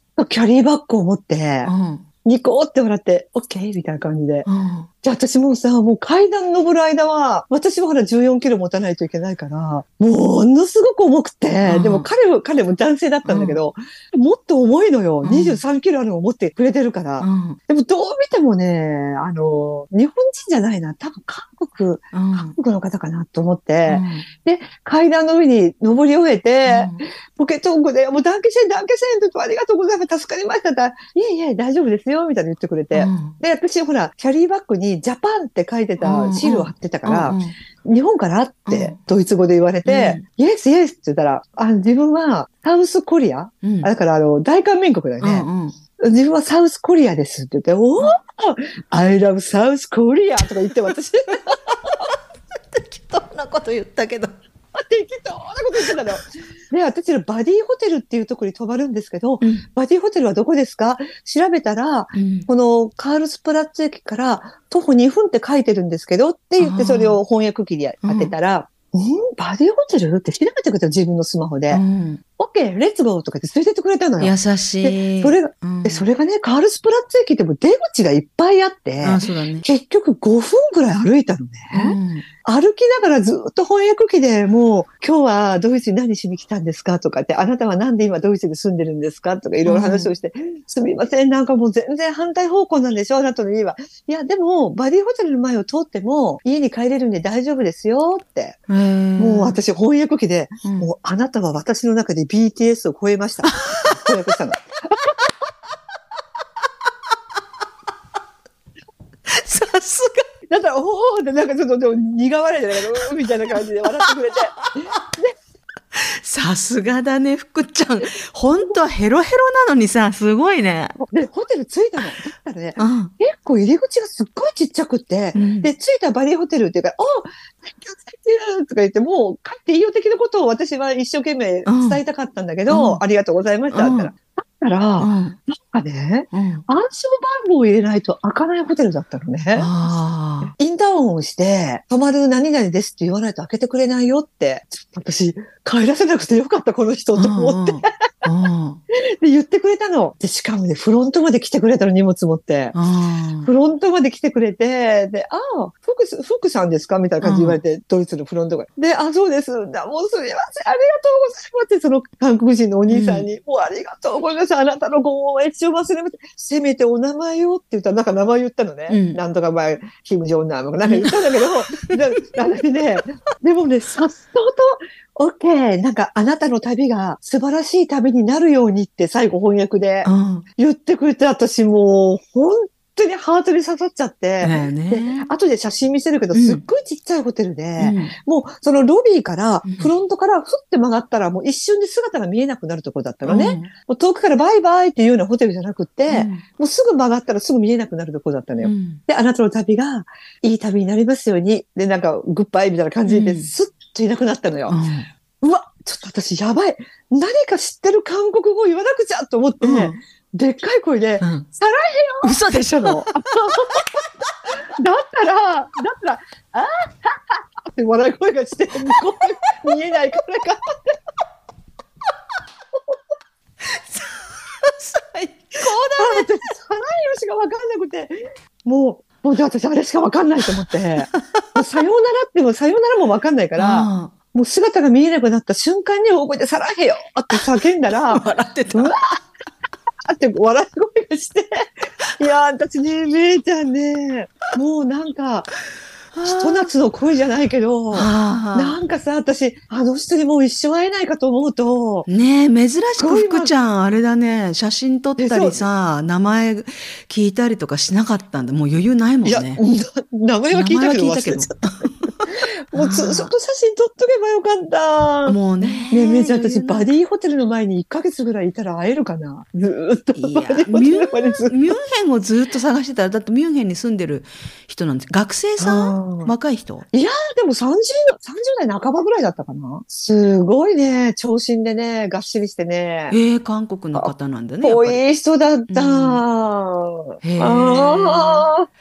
キャリーバッグを持ってう、んニコって笑って、オッケーみたいな感じで。うんじゃあ私もうさ、もう階段登る間は、私もほら14キロ持たないといけないから、ものすごく重くて、うんでも彼も、彼も男性だったんだけど、もっと重いのよ。うん23キロあるのを持ってくれてるから。うんでもどう見てもね、あの、日本人じゃないな。多分韓国、うん。韓国の方かなと思って、階段の上に登り終えて、ポケットークで、もうダンケシェン、ダンケシェンとありがとうございます。助かりましたって。いえいえ、大丈夫ですよ、みたいな言ってくれて。で、私、ほら、キャリーバッグにジャパンって書いてたシールを貼ってたから、日本から？っうてん。ドイツ語で言われて、イエスイエスって言ったら、あ自分はサウスコリア、だからあの、大韓民国だよね。自分はサウスコリアですって言って、おー !I love South Korea! とか言って私、適当なこと言ったけど。適当なこと言ってたの。で、私らバディホテルっていうところに泊まるんですけど、バディホテルはどこですか？調べたら、このカールスプラッツ駅から徒歩2分って書いてるんですけどって言ってそれを翻訳機に当てたら、うん、バディホテル？って調べてくれた自分のスマホで。オッケー、レッツゴーとかって連れてってくれたのよ。優しい。それが、でそれがね、カールスプラッツ駅でも出口がいっぱいあって、あそうだね、結局5分ぐらい歩いたのね。歩きながらずっと翻訳機でもう、今日はドイツに何しに来たんですかとかって、あなたはなんで今ドイツに住んでるんですかとかいろいろ話をして、うん、すみません、なんかもう全然反対方向なんでしょあなたの家は。いや、でも、バディホテルの前を通っても、家に帰れるんで大丈夫ですよって。もう私翻訳機で、うん、もうあなたは私の中で BTS を超えました。翻訳したの。さすだったら、おおなんかちょっとでも苦笑いじゃないかな、みたいな感じで笑ってくれて。さすがだね、福ちゃん。本当はヘロヘロなのにさ、すごいね。で、ホテル着いたの。だったらね、うん。結構入り口がすっごいちっちゃくって、うんで、着いたバリーホテルっていうから、おお、Thank you, thank you とか言って、もう帰っていいよ的なことを私は一生懸命伝えたかったんだけど、うんありがとうございました。うんだったら、たら、うん。なんかね、うん。暗証番号を入れないと開かないホテルだったのね。あインターホンをして、泊まる何々ですって言わないと開けてくれないよって、ちょっと私、帰らせなくてよかった、この人あ。と思って。うん。うん。で、言ってくれたの。で、しかもね、フロントまで来てくれたの、荷物持って。うんフロントまで来てくれて、で、ああ、福す、福さんですかみたいな感じで言われて、ドイツのフロントが。で、あ、そうです。だもうすみません。ありがとうございますって、その韓国人のお兄さんに、もうありがとうございます。あなたのご恩は一生忘れません。せめてお名前をって言ったら、なんか名前言ったのね。うんなんとか前、キム・ジョンナムとかなんか言ったんだけど、で私ね、でもね、さっそうと、オッケー、なんかあなたの旅が素晴らしい旅になるようにって最後翻訳でうん。言ってくれて、私もう本当にハートに刺さっちゃって、だよね。後で写真見せるけど、うんすっごいちっちゃいホテルで、うんもうそのロビーからうん、フロントからふって曲がったらもう一瞬で姿が見えなくなるところだったのね。うんもう遠くからバイバイっていうようなホテルじゃなくて、うんもうすぐ曲がったらすぐ見えなくなるところだったのよ。うんで、あなたの旅がいい旅になりますように。で、なんか、グッバイみたいな感じで、うんスッといなくなったのよ。うん。うわ、ちょっと私やばい。何か知ってる韓国語を言わなくちゃと思って、うん。でっかい声で、うんサラ嘘でしょ。ヘヨ だったら、だったら、あーはって笑い声がして、向こう見えないからか。最高あ私、サラヘヨしかわかんなくて、もう、もう私あれしかわかんないと思って、さようならってもさようならもわかんないか、だら、もう姿が見えなくなった瞬間に大声でサラヘヨって叫んだら、笑ってたう。わーって笑い声がして、いやー、私ね、めいちゃんね、もうなんか、ひと夏の恋じゃないけど、なんかさ、私、あの人にもう一生会えないかと思うと、ねえ、珍しく福ちゃん、あれだね、写真撮ったりさ、名前聞いたりとかしなかったんだ。もう余裕ないもんね。な名前は聞いたけど名前は聞いたけど忘れちゃった。もうツーショット写真撮っとけばよかった。もうね。ねえ、めいちゃん、私、バデディホテルの前に1ヶ月ぐらいいたら会えるかなずーっと。いやミュンヘンをずっと探してたら、だってミュンヘンに住んでる人なんです。学生さん？若い人？でも30、30代半ばぐらいだったかな？すごいね、長身でね、がっしりしてねえ。え韓国の方なんだね。やっぱりいい人だった。へーあ